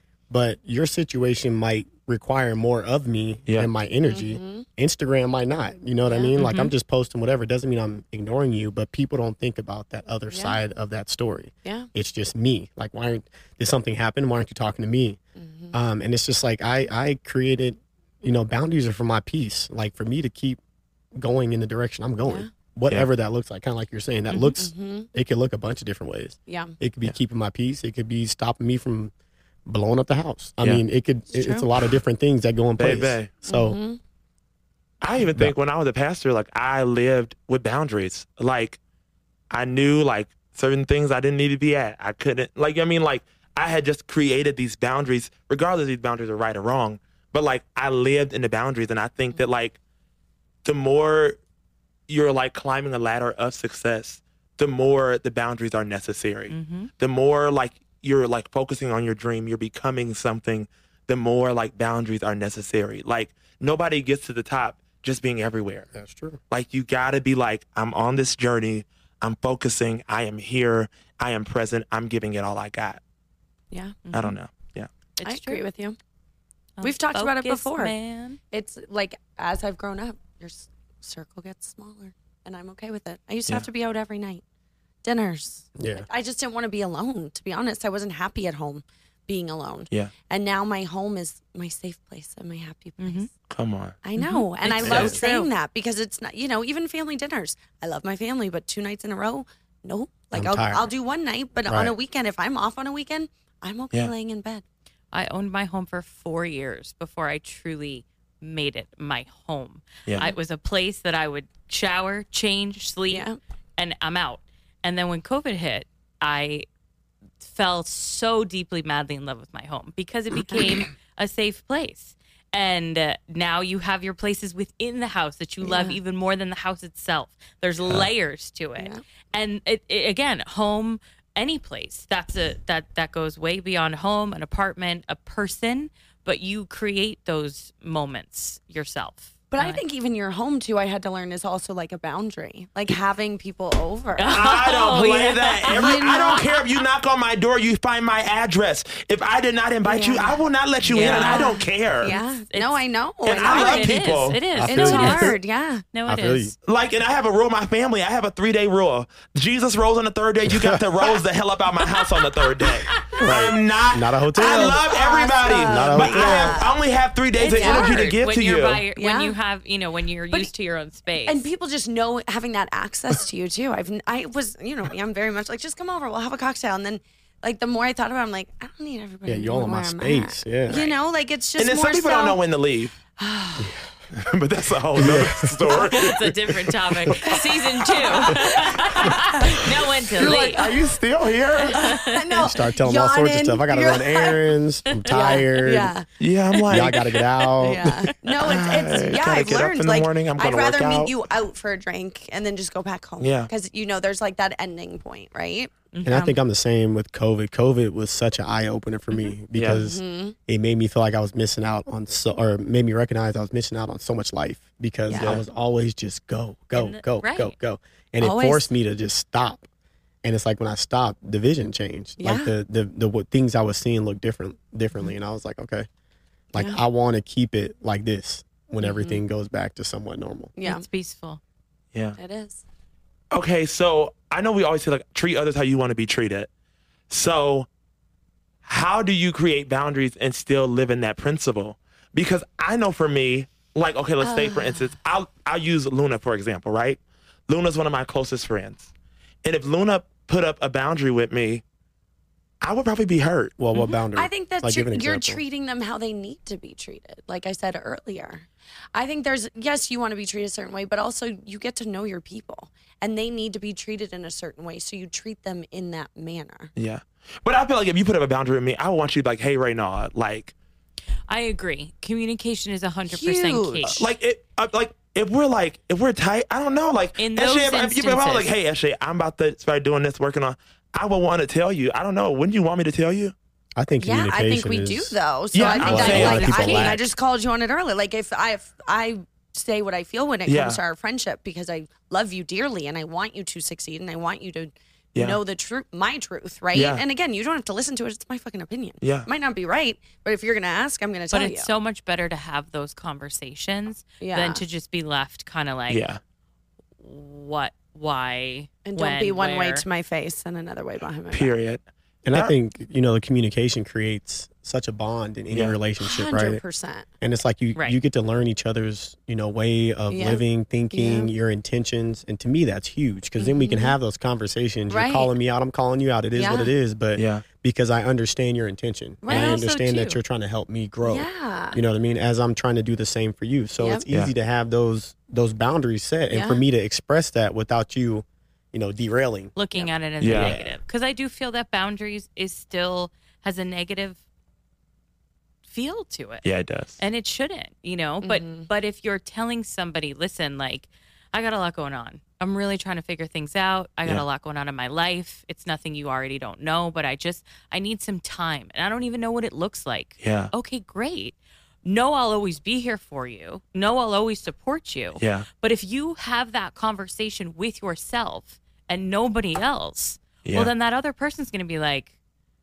but your situation might require more of me Yeah. and my energy. Mm-hmm. Instagram might not. You know what I mean? Like I'm just posting whatever. Doesn't mean I'm ignoring you, but people don't think about that other side of that story. Yeah. It's just me. Like why aren't did something happen? Why aren't you talking to me? Mm-hmm. Um, and it's just like I I created, you know, boundaries are for my peace. Like for me to keep going in the direction I'm going. Whatever that looks like, kind of like you're saying, that Mm-hmm. looks, it could look a bunch of different ways. Yeah. It could be keeping my peace. It could be stopping me from blowing up the house. I Yeah. mean, it could, it- it's, a lot of different things that go in Bae, place. bae. So, Mm-hmm. I even think when I was a pastor, like I lived with boundaries. Like I knew like certain things I didn't need to be at. I couldn't like I mean like I had just created these boundaries, regardless if these boundaries are right or wrong. But like I lived in the boundaries and I think that like the more you're like climbing a ladder of success, the more the boundaries are necessary. Mm-hmm. The more like you're like focusing on your dream, you're becoming something, the more like boundaries are necessary. Like nobody gets to the top just being everywhere. that's true. Like you gotta be like, I'm on this journey, I'm focusing, I am here, I am present, I'm giving it all I got. Yeah. I don't know. Yeah. I It's agree true. with you. We've talked about it Focus, before. man. It's like as I've grown up, your s- circle gets smaller, and I'm okay with it. I used to have to be out every night, dinners. Yeah. I just didn't want to be alone. To be honest, I wasn't happy at home being alone. Yeah. And now my home is my safe place and my happy place. Come on. I know. And I It's love so true. saying that because it's not, you know, even family dinners. I love my family, but two nights in a row, no. Like I'm I'll, tired. I'll do one night, but on Right. a weekend, if I'm off on a weekend, I'm okay Yeah. laying in bed. I owned my home for four years before I truly made it my home. Yeah. I- it was a place that I would shower, change, sleep, Yeah. and I'm out. And then when COVID hit, I fell so deeply, madly in love with my home because it became a safe place. And uh, now you have your places within the house that you love even more than the house itself. There's layers to it, and it, it, again, home, any place. That's a that that goes way beyond home, an apartment, a person. But you create those moments yourself. But I think even your home too, I had to learn is also like a boundary, like having people over. I don't Oh, play yeah. that. Every, I don't care if you knock on my door, you find my address. If I did not invite you, I will not let you in, and I don't care. yeah. it's- no, I know. And I I know. love It is. people. It is. I It feel It's is. you. hard. Yeah. No, I it feel is. Like, and I have a rule, my family, I have a three day rule. Jesus rose on the third day, you got to rose the hell up out my house on the third day. I'm not. Not a hotel. I love everybody, Awesome. Not a but I, hotel. have, I only have three days It's of energy to hard give when to you're you. by your- Yeah. When you have, you know, when you're used to your own space. And people just know having that access to you too. I've I was you know I'm very much like just come over, we'll have a cocktail, and then like the more I thought about, it, I'm like I don't need everybody. Yeah, to you all know in my where I'm space. at. Yeah. You know, like it's just and then more some people so, don't know when to leave. but that's a whole nother story. it's a different topic. Season two. no one to leave. uh, Are you still here? no, Start telling them all sorts of yawning. stuff. I got to You're- run errands. I'm tired. Yeah. Yeah, I'm like, Y'all got to get out. Yeah. No, it's, I it's yeah. gotta I've get up learned in the like morning, I'm I'd gonna work rather out. meet you out for a drink and then just go back home. Yeah. because you know there's like that ending point, right? Mm-hmm. And I think I'm the same with COVID. COVID was such an eye opener for Mm-hmm. me because it made me feel like I was missing out on so, or made me recognize I was missing out on so much life because I was always just go, go, And the- go, go, right. go, and it Always. forced me to just stop. And it's like when I stopped, the vision changed. Like Yeah. the the the what things I was seeing looked different differently, and I was like, okay, like I want to keep it like this Mm-hmm. when everything goes back to somewhat normal. Yeah, It's peaceful. yeah. it is. Okay, so I know we always say like treat others how you want to be treated. So how do you create boundaries and still live in that principle? Because I know for me, like okay, let's say for instance, I'll I'll use Luna for example, right? Luna's one of my closest friends. And if Luna put up a boundary with me, I would probably be hurt. Well, what boundary? Mm-hmm. I think that's like, give an you're example. treating them how they need to be treated. Like I said earlier, I think there's yes, you want to be treated a certain way, but also you get to know your people, and they need to be treated in a certain way. So you treat them in that manner. Yeah. But I feel like if you put up a boundary with me, I would want you to be like, hey, Raynaud, like, I agree. Communication is 100% key. Huge. like it, uh, like if we're like if we're tight, I don't know. Like In Eshe, those if, if, if I was like, instances. hey, Eshe, I'm about to start doing this, working on, I would want to tell you. I don't know. Wouldn't you want me to tell you? I think Yeah, I think we do communication is- though. So Yeah, I I'm think saying a I, lot of like, I people mean, I lack. just called you on it earlier. Like if I if I say what I feel when it Yeah. comes to our friendship because I love you dearly and I want you to succeed and I want you to. Yeah. Know the truth, my truth, right? Yeah. And again, you don't have to listen to it. It's my fucking opinion. Yeah. It might not be right, but if you're gonna ask, I'm gonna tell But it's you. so much better to have those conversations Yeah. than to just be left kind of like, Yeah. what, why, And don't be one way where. to my face and another way behind my back. Period. And I That- think you know the communication creates such a bond in any Yeah. relationship, Hundred right? percent. And it's like you Right. you get to learn each other's you know way of Yeah. Mm-hmm. living, thinking, your intentions, and to me that's huge because then we can have those conversations. Right. You're calling me out, I'm calling you out. It is what Yeah. it is, but Yeah. because I understand your intention, Right. and I Also, understand that too. you're trying to help me Oh. grow. Yeah. You know what I mean? As I'm trying to do the same for you. So Yep. it's easy to have those those boundaries set and for Yeah. me to express that without you, you know, derailing. looking at it as Yeah. a negative because I do feel that boundaries is still has a negative feel to it, Yeah, it does. and it shouldn't, you know. But Mm-hmm. but if you're telling somebody, listen, like I got a lot going on. I'm really trying to figure things out. I got Yeah. a lot going on in my life. It's nothing you already don't know, but I just I need some time, and I don't even know what it looks like. Yeah. Okay, great. No, I'll always be here for you. No, I'll always support you. Yeah. But if you have that conversation with yourself and nobody else, Yeah. well, then that other person's going to be like,